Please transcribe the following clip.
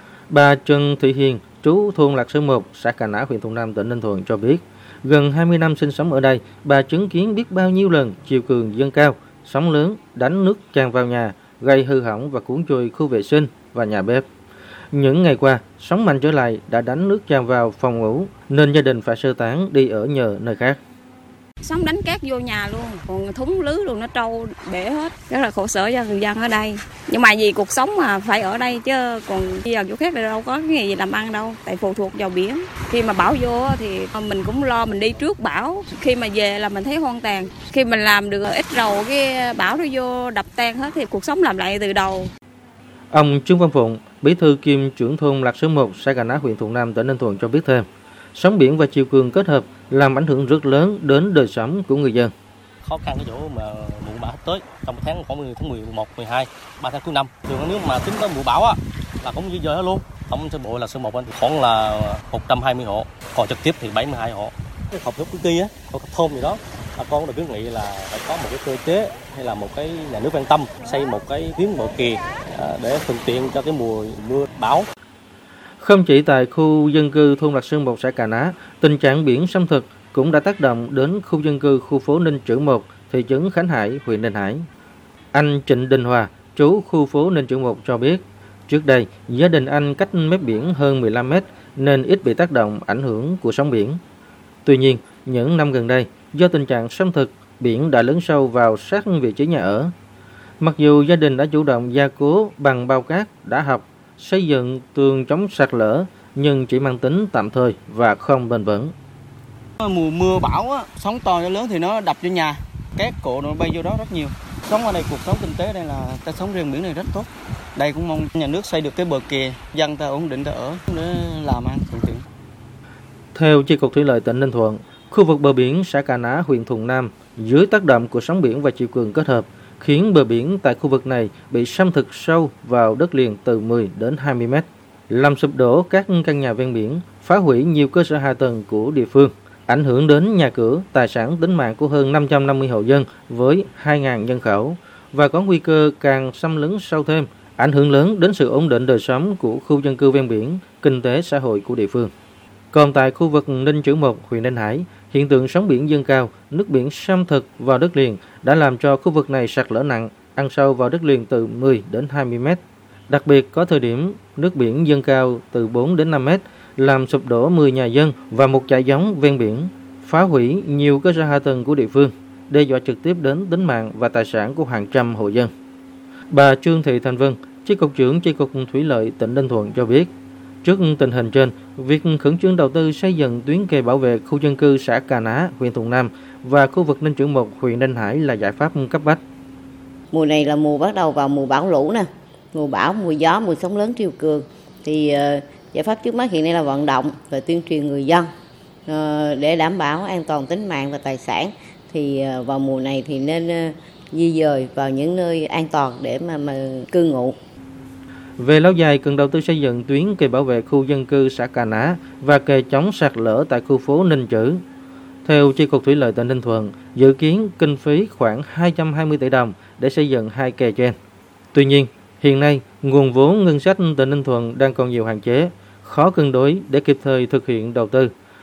Bà Trần Thị Hiền, trú thôn Lạc Sơn 1, xã Cà Ná, huyện Thuận Nam, tỉnh Ninh Thuận cho biết, gần 20 năm sinh sống ở đây, bà chứng kiến biết bao nhiêu lần chiều cường dâng cao, sóng lớn đánh nước tràn vào nhà, gây hư hỏng và cuốn trôi khu vệ sinh và nhà bếp. Những ngày qua, sóng mạnh trở lại đã đánh nước tràn vào phòng ngủ nên gia đình phải sơ tán đi ở nhờ nơi khác. Sóng đánh cát vô nhà luôn, còn thúng lưới luôn nó trâu bể hết. Rất là khổ sở cho người dân ở đây. Nhưng mà vì cuộc sống mà phải ở đây chứ còn đi vào chỗ khác thì đâu có cái nghề gì làm ăn đâu, tại phụ thuộc vào biển. Khi mà bão vô thì mình cũng lo mình đi trước bão. Khi mà về là mình thấy hoang tàn. Khi mình làm được ít rồi cái bão nó vô đập tan hết thì cuộc sống làm lại từ đầu. Ông Trương Văn Phụng, bí thư kiêm trưởng thôn Lạc Sơn 1, xã Cà Ná, huyện Thuận Nam, tỉnh Ninh Thuận cho biết thêm, sóng biển và chiều cường kết hợp làm ảnh hưởng rất lớn đến đời sống của người dân. Khó khăn cái chỗ mà mùa bão tới trong tháng khoảng tháng 11, 12, 3 tháng cuối năm. Thường nếu mà tính tới mùa bão á là cũng như giờ hết luôn. Tổng sơ bộ là sơ một thì khoảng là 120 hộ, còn trực tiếp thì 72 hộ. Cái họp thúc kỳ á, họp thôn gì đó bà con được kiến nghị là phải có một cái cơ chế hay là một cái nhà nước quan tâm xây một cái tuyến bờ kè để thuận tiện cho cái mùa mưa bão. Không chỉ tại khu dân cư thôn Lạc Sơn 1 xã Cà Ná, tình trạng biển xâm thực cũng đã tác động đến khu dân cư khu phố Ninh Chữ 1, thị trấn Khánh Hải, huyện Ninh Hải. Anh Trịnh Đình Hòa, trú khu phố Ninh Chữ 1 cho biết, trước đây gia đình anh cách mép biển hơn 15 mét nên ít bị tác động ảnh hưởng của sóng biển. Tuy nhiên, những năm gần đây, do tình trạng xâm thực, biển đã lấn sâu vào sát vị trí nhà ở. Mặc dù gia đình đã chủ động gia cố bằng bao cát đã học, xây dựng tường chống sạt lở, nhưng chỉ mang tính tạm thời và không bền vững. Mùa mưa bão, á, sóng to lớn thì nó đập vô nhà, cát cộ nó bay vô đó rất nhiều. Sống ở đây, cuộc sống kinh tế đây là ta sống riêng biển này rất tốt. Đây cũng mong nhà nước xây được cái bờ kè, dân ta ổn định ta ở để làm ăn thuận tiện. Theo Chi cục Thủy lợi tỉnh Ninh Thuận, Khu vực bờ biển xã Cà Ná, huyện Thuận Nam, dưới tác động của sóng biển và chiều cường kết hợp, khiến bờ biển tại khu vực này bị xâm thực sâu vào đất liền từ 10 đến 20 mét, làm sụp đổ các căn nhà ven biển, phá hủy nhiều cơ sở hạ tầng của địa phương, ảnh hưởng đến nhà cửa, tài sản tính mạng của hơn 550 hộ dân với 2.000 nhân khẩu và có nguy cơ càng xâm lấn sâu thêm, ảnh hưởng lớn đến sự ổn định đời sống của khu dân cư ven biển, kinh tế xã hội của địa phương. Còn tại khu vực Ninh Chữ 1, huyện Ninh Hải, hiện tượng sóng biển dâng cao, nước biển xâm thực vào đất liền đã làm cho khu vực này sạt lở nặng, ăn sâu vào đất liền từ 10 đến 20 mét. Đặc biệt có thời điểm nước biển dâng cao từ 4 đến 5 mét, làm sụp đổ 10 nhà dân và một trại giống ven biển, phá hủy nhiều cơ sở hạ tầng của địa phương, đe dọa trực tiếp đến tính mạng và tài sản của hàng trăm hộ dân. Bà Trương Thị Thành Vân, Chi cục trưởng Chi cục Thủy lợi tỉnh Ninh Thuận cho biết, Trước tình hình trên, việc khẩn trương đầu tư xây dựng tuyến kè bảo vệ khu dân cư xã Cà Ná, huyện Thuận Nam và khu vực Ninh Trưởng 1, huyện Ninh Hải là giải pháp cấp bách. Mùa này là mùa bắt đầu vào mùa bão lũ nè, mùa bão, mùa gió, mùa sóng lớn triều cường. Thì uh, giải pháp trước mắt hiện nay là vận động và tuyên truyền người dân uh, để đảm bảo an toàn tính mạng và tài sản. Thì uh, vào mùa này thì nên di dời vào những nơi an toàn để mà, mà cư ngụ. Về lâu dài, cần đầu tư xây dựng tuyến kè bảo vệ khu dân cư xã Cà Ná và kè chống sạt lở tại khu phố Ninh Chữ. Theo Chi cục Thủy lợi tỉnh Ninh Thuận, dự kiến kinh phí khoảng 220 tỷ đồng để xây dựng hai kè trên. Tuy nhiên, hiện nay, nguồn vốn ngân sách tỉnh Ninh Thuận đang còn nhiều hạn chế, khó cân đối để kịp thời thực hiện đầu tư.